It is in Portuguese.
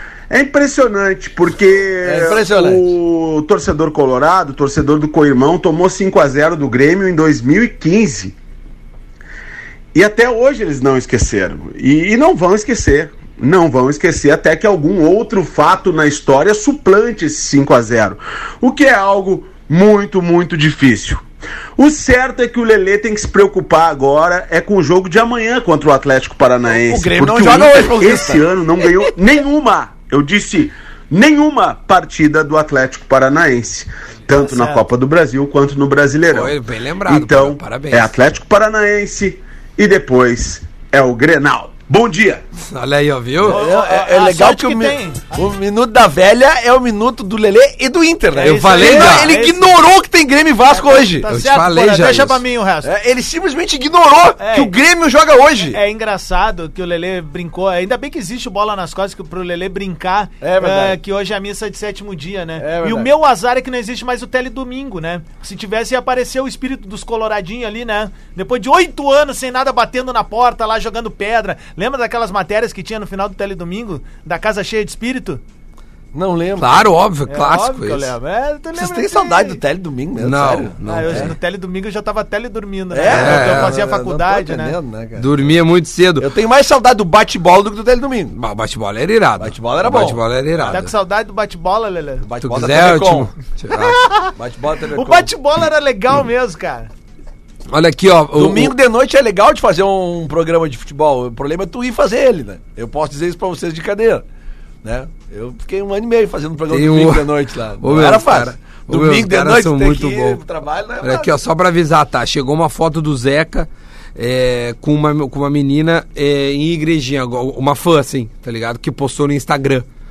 É impressionante, porque É impressionante. o torcedor colorado, o torcedor do Coirmão, tomou 5 a 0 do Grêmio em 2015. E até hoje eles não esqueceram. E, e não vão esquecer. Não vão esquecer até que algum outro fato na história suplante esse 5 a 0 O que é algo muito, muito difícil. O certo é que o Lelê tem que se preocupar agora é com o jogo de amanhã contra o Atlético Paranaense. O Grêmio não porque joga Inter hoje, Paulista. Esse ano não ganhou nenhuma, eu disse, nenhuma partida do Atlético Paranaense. Tá Tanto na Copa do Brasil quanto no Brasileirão. Foi bem lembrado, Então, parabéns. é Atlético Paranaense e depois é o Grenal. Bom dia! Olha aí, ó, viu? É, é A legal sorte que, o, que mi- tem. o minuto da velha é o minuto do Lelê e do Inter, né? Eu falei ele, já. ele É isso. ignorou que tem Grêmio e Vasco hoje. Tá Eu te certo, falei Porã, já Deixa isso. pra mim o resto. É, ele simplesmente ignorou É. que o Grêmio joga hoje. É engraçado que o Lelê brincou. Ainda bem que existe o bola nas costas que- pro Lelê brincar. É verdade. eh, que hoje é a missa de sétimo dia, né? verdade. e o meu azar é que não existe mais o teledomingo, né? Se tivesse, ia aparecer o espírito dos coloradinhos ali, né? Depois de oito anos sem nada batendo na porta, lá jogando pedra. Lembra daquelas matérias que tinha no final do teledomingo? Da casa cheia de espírito? Não lembro. Claro, óbvio, É clássico óbvio que eu isso. lembro. É, tu Vocês lembra têm que- saudade do Tele Domingo, né? Não, Sério? não. Ah, eu, é. No teledomingo eu já tava teledormindo, né? É, eu, é, fazia faculdade, eu não tô né? entendendo, cara? Dormia muito cedo. Eu tenho mais saudade do bate-bola do que do Tele Domingo. Ba- Bate-bola era irado. Bate-bola era bom. Bate-bola era irado. Tá com saudade do bate-bola, Lelê? Tu Bate-bola da quiser, eu Telecom. te... Ah, Bate-bola da Telecom. O bate-bola era legal mesmo, cara. Olha aqui, ó. o- Domingo de noite é legal de fazer um programa de futebol. O problema é tu ir fazer ele, né? Eu posso dizer isso pra vocês de cadeira. Né? Eu fiquei um ano e meio fazendo um programa Tem domingo um- de noite lá. Ô, Não meu, era fácil. cara- ô, domingo meu, de caras noite são tem muito que ir bom. pro trabalho, né? Olha aqui, ó, só pra avisar, tá? Chegou uma foto do Zeca é, com, uma, com uma menina é, em igrejinha, uma fã, assim, tá ligado? Que postou no Instagram.